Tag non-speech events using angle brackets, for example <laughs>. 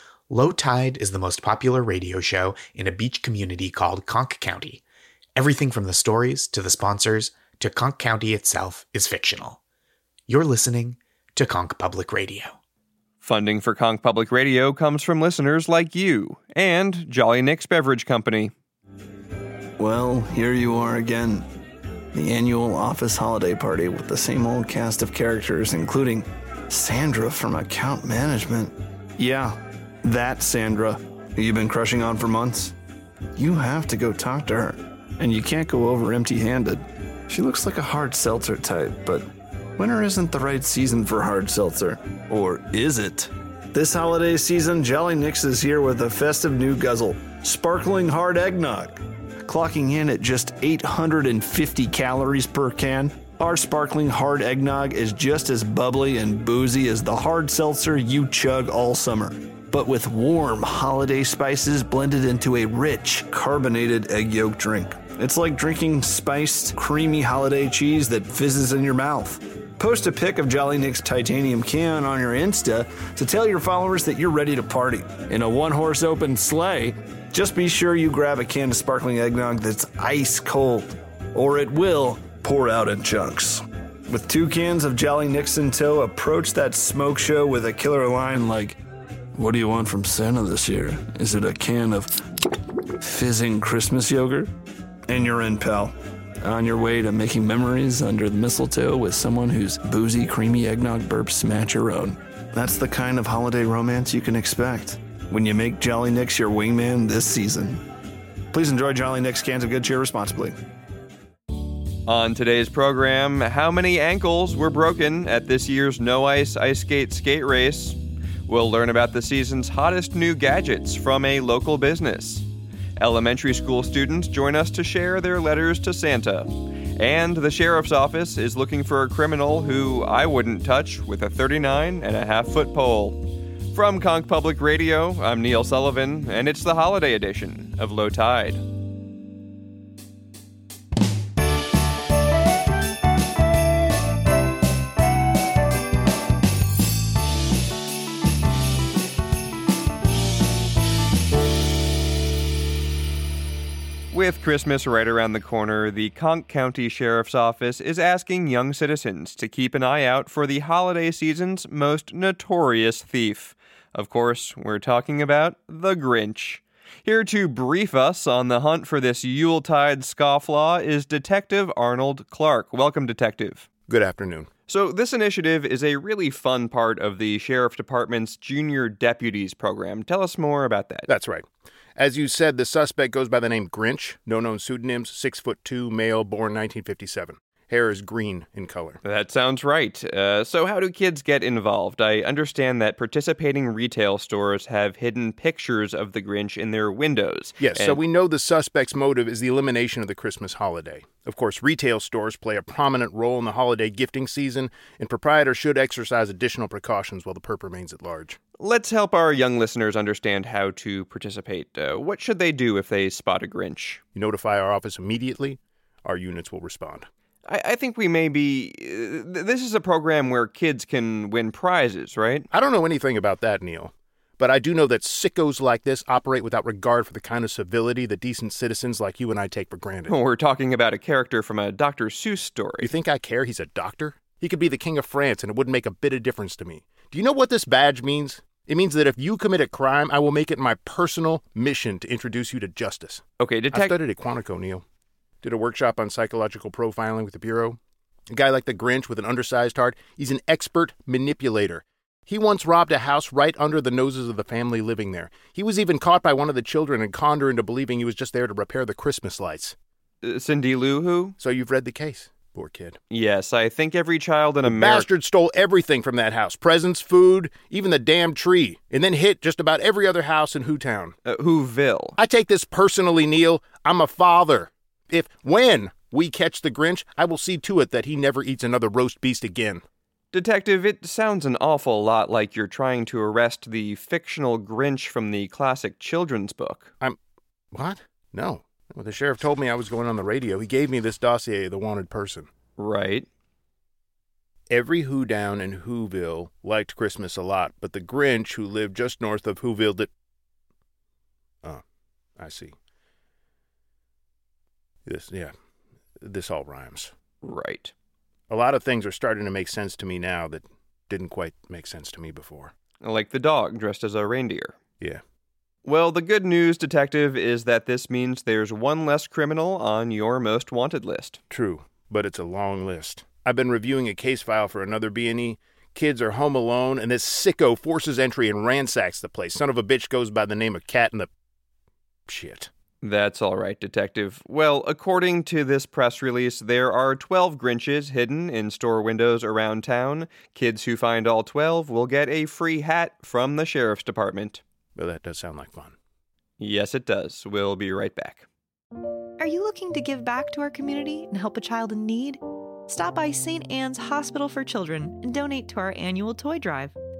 Low Tide is the most popular radio show in a beach community called Conch County. Everything from the stories to the sponsors to Conch County itself is fictional. You're listening to Conch Public Radio. Funding for Conch Public Radio comes from listeners like you and Jolly Nick's Beverage Company. Well, here you are again. The annual office holiday party with the same old cast of characters, including Sandra from account management. Yeah, that Sandra, you've been crushing on for months. You have to go talk to her, and you can't go over empty handed. She looks like a hard seltzer type, but winter isn't the right season for hard seltzer. Or is it? This holiday season, Jolly Nix is here with a festive new guzzle sparkling hard eggnog. Clocking in at just 850 calories per can, our sparkling hard eggnog is just as bubbly and boozy as the hard seltzer you chug all summer, but with warm holiday spices blended into a rich, carbonated egg yolk drink. It's like drinking spiced, creamy holiday cheese that fizzes in your mouth. Post a pic of Jolly Nick's titanium can on your Insta to tell your followers that you're ready to party. In a one horse open sleigh, just be sure you grab a can of sparkling eggnog that's ice cold, or it will pour out in chunks. With two cans of Jolly Nixon tow, approach that smoke show with a killer line like, What do you want from Santa this year? Is it a can of fizzing Christmas yogurt? And you're in, pal. On your way to making memories under the mistletoe with someone whose boozy, creamy eggnog burps match your own. That's the kind of holiday romance you can expect when you make Jolly Nicks your wingman this season. Please enjoy Jolly Nicks cans of good cheer responsibly. On today's program, how many ankles were broken at this year's No Ice Ice Skate skate race? We'll learn about the season's hottest new gadgets from a local business. Elementary school students join us to share their letters to Santa. And the sheriff's office is looking for a criminal who I wouldn't touch with a 39 and a half foot pole. From Conch Public Radio, I'm Neil Sullivan, and it's the holiday edition of Low Tide. With Christmas right around the corner, the Conch County Sheriff's Office is asking young citizens to keep an eye out for the holiday season's most notorious thief. Of course, we're talking about the Grinch. Here to brief us on the hunt for this Yuletide scofflaw is Detective Arnold Clark. Welcome, Detective. Good afternoon. So, this initiative is a really fun part of the Sheriff Department's Junior Deputies program. Tell us more about that. That's right. As you said, the suspect goes by the name Grinch, no known pseudonyms, six foot two, male, born 1957. Hair is green in color. That sounds right. Uh, so, how do kids get involved? I understand that participating retail stores have hidden pictures of the Grinch in their windows. Yes, so we know the suspect's motive is the elimination of the Christmas holiday. Of course, retail stores play a prominent role in the holiday gifting season, and proprietors should exercise additional precautions while the perp remains at large. Let's help our young listeners understand how to participate. Uh, what should they do if they spot a Grinch? You notify our office immediately, our units will respond. I, I think we may be. Uh, th- this is a program where kids can win prizes, right? I don't know anything about that, Neil. But I do know that sickos like this operate without regard for the kind of civility that decent citizens like you and I take for granted. <laughs> We're talking about a character from a Dr. Seuss story. You think I care? He's a doctor? He could be the king of France and it wouldn't make a bit of difference to me. Do you know what this badge means? It means that if you commit a crime, I will make it my personal mission to introduce you to justice. Okay, detective. I studied at Quantico, Neil. Did a workshop on psychological profiling with the Bureau. A guy like the Grinch with an undersized heart, he's an expert manipulator. He once robbed a house right under the noses of the family living there. He was even caught by one of the children and conned her into believing he was just there to repair the Christmas lights. Uh, Cindy Lou Who? So you've read the case. Poor kid. Yes, I think every child in The America. bastard stole everything from that house presents, food, even the damn tree, and then hit just about every other house in Hootown. Uh, Whoville. I take this personally, Neil. I'm a father. If, when we catch the Grinch, I will see to it that he never eats another roast beast again. Detective, it sounds an awful lot like you're trying to arrest the fictional Grinch from the classic children's book. I'm. What? No. When the sheriff told me I was going on the radio, he gave me this dossier of the wanted person. Right. Every Who down in Whoville liked Christmas a lot, but the Grinch, who lived just north of Whoville, did. Oh, I see. This, yeah, this all rhymes. Right. A lot of things are starting to make sense to me now that didn't quite make sense to me before. Like the dog dressed as a reindeer. Yeah. Well, the good news, Detective, is that this means there's one less criminal on your most wanted list. True, but it's a long list. I've been reviewing a case file for another B&E. Kids are home alone, and this sicko forces entry and ransacks the place. Son of a bitch goes by the name of Cat in the... Shit. That's all right, Detective. Well, according to this press release, there are 12 Grinches hidden in store windows around town. Kids who find all 12 will get a free hat from the Sheriff's Department. Well, that does sound like fun. Yes, it does. We'll be right back. Are you looking to give back to our community and help a child in need? Stop by St. Anne's Hospital for Children and donate to our annual toy drive.